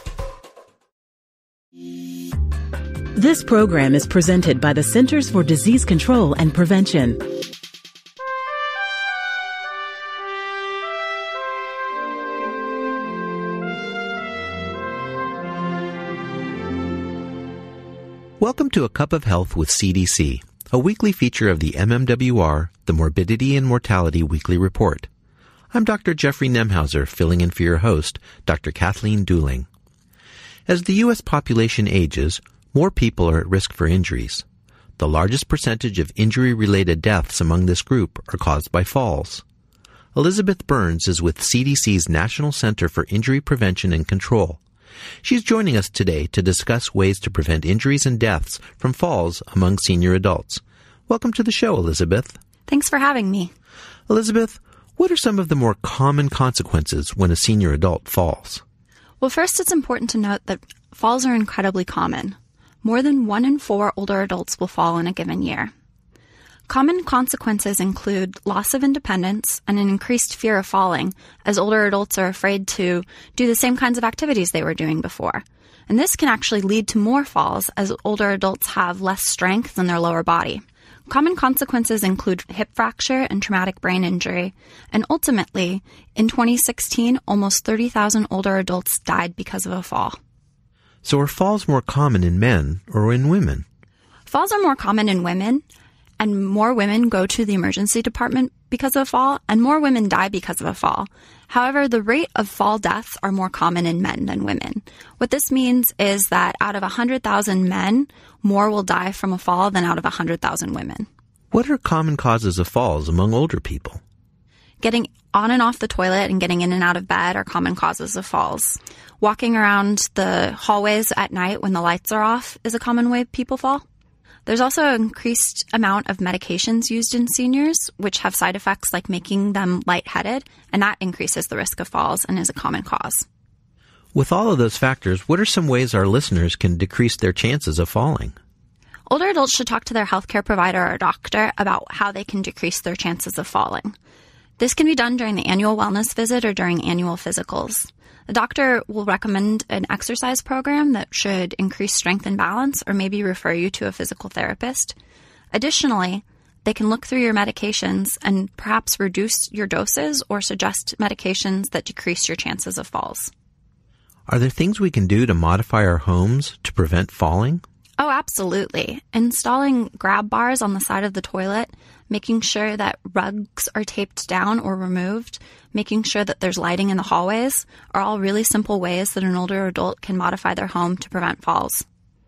This program is presented by the Centers for Disease Control and Prevention. Welcome to A Cup of Health with CDC, a weekly feature of the MMWR, the Morbidity and Mortality Weekly Report. I'm Dr. Jeffrey Nemhauser, filling in for your host, Dr. Kathleen Dooling. As the U.S. population ages, more people are at risk for injuries. The largest percentage of injury-related deaths among this group are caused by falls. Elizabeth Burns is with CDC's National Center for Injury Prevention and Control. She's joining us today to discuss ways to prevent injuries and deaths from falls among senior adults. Welcome to the show, Elizabeth. Thanks for having me. Elizabeth, what are some of the more common consequences when a senior adult falls? Well, first, it's important to note that falls are incredibly common. More than one in four older adults will fall in a given year. Common consequences include loss of independence and an increased fear of falling, as older adults are afraid to do the same kinds of activities they were doing before. And this can actually lead to more falls as older adults have less strength in their lower body. Common consequences include hip fracture and traumatic brain injury. And ultimately, in 2016, almost 30,000 older adults died because of a fall. So are falls more common in men or in women? Falls are more common in women, and more women go to the emergency department because of a fall, and more women die because of a fall. However, the rate of fall deaths are more common in men than women. What this means is that out of 100,000 men, more will die from a fall than out of 100,000 women. What are common causes of falls among older people? Getting on and off the toilet and getting in and out of bed are common causes of falls. Walking around the hallways at night when the lights are off is a common way people fall. There's also an increased amount of medications used in seniors, which have side effects like making them lightheaded, and that increases the risk of falls and is a common cause. With all of those factors, what are some ways our listeners can decrease their chances of falling? Older adults should talk to their healthcare provider or doctor about how they can decrease their chances of falling. This can be done during the annual wellness visit or during annual physicals. The doctor will recommend an exercise program that should increase strength and balance or maybe refer you to a physical therapist. Additionally, they can look through your medications and perhaps reduce your doses or suggest medications that decrease your chances of falls. Are there things we can do to modify our homes to prevent falling? Oh, absolutely. Installing grab bars on the side of the toilet, making sure that rugs are taped down or removed, making sure that there's lighting in the hallways are all really simple ways that an older adult can modify their home to prevent falls.